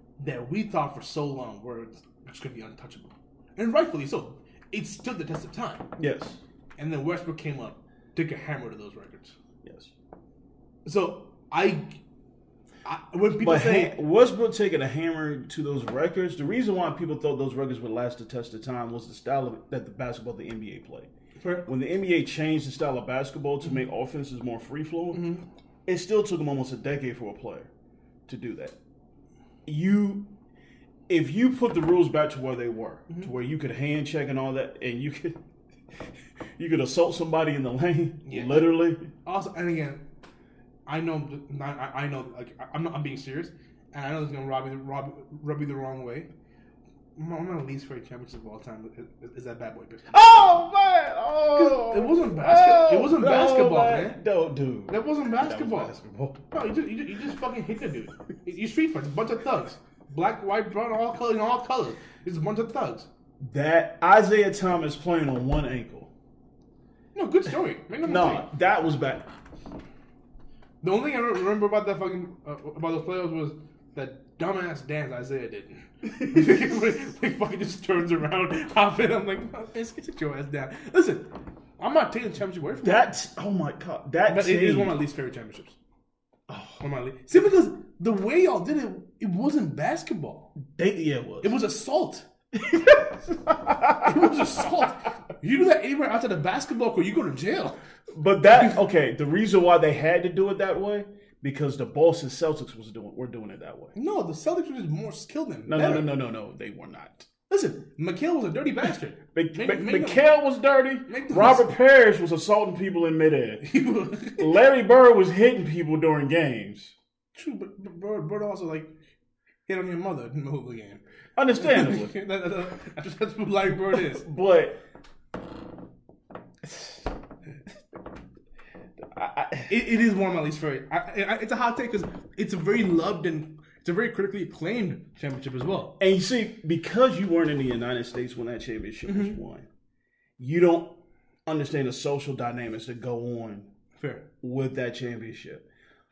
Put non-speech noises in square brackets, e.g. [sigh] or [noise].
that we thought for so long were just going to be untouchable. And rightfully so. It stood the test of time. yes, And then Westbrook came up, took a hammer to those records. yes. So, I. I when people But say. ha- Westbrook taking a hammer to those records. The reason why people thought those records would last the test of time was the style of, that the basketball the NBA played. Fair. When the NBA changed the style of basketball Mm-hmm. to make offenses more free flowing, it still took them almost a decade for a player to do that. You, if you put the rules back to where they were, to Mm-hmm. where you could hand check and all that, and you could [laughs] you could assault somebody in the lane, Yeah. literally. Also, and again, I know, I, I- I know, like I- I'm not, I'm being serious, and I know it's gonna rob you, rob, rub you the wrong way, my, my least favorite championship of all time is, is that bad boy picture. Oh man! Oh, It wasn't basket- it wasn't basketball, man. No, dude. That wasn't basketball. That was basketball. No, you just, you just, you just fucking hit the dude. You street fights, a bunch of thugs. Black, white, brown, all colors, in all colors. It's a bunch of thugs. That Isaiah Thomas playing on one ankle. No, good story. Make no mistake. No, that was bad. The only thing I re- remember about that fucking uh, about those playoffs was that dumbass dance Isaiah did. [laughs] [laughs] like fucking just turns around, hop in. I'm like, "No, man, just get your ass down. Listen, I'm not taking the championship away from you, That's oh my god. That but team, Oh. it is one of my least favorite championships. One of my least. See, because the way y'all did it, it wasn't basketball. they, yeah, it was. [laughs] It was [laughs] assault. it [laughs] was assault. You do that anywhere outside of basketball court, you go to jail. But [laughs] that okay. The reason why they had to do it that way because the Boston Celtics was doing were doing it that way. No, the Celtics were just more skilled than No, better. no, no, no, no, no. They were not. Listen, McHale was a dirty bastard. Mc- Make- Mc- make no- McHale was dirty. Make the- [laughs] Robert Parrish was assaulting people in midair. He [laughs] was- Larry Bird was hitting people during games. True, but, but Bird, Bird also like hit on your mother [laughs] in the middle of the game. [laughs] Understandably. that, that, that, that's that's what like Bird is. but I, I, It, it is one of my least favorite. I, I, it's a hot take because it's a very loved and it's a very critically acclaimed championship as well. and you see, because you weren't in the United States when that championship was Mm-hmm. won, you don't understand the social dynamics that go on Fair. with that championship.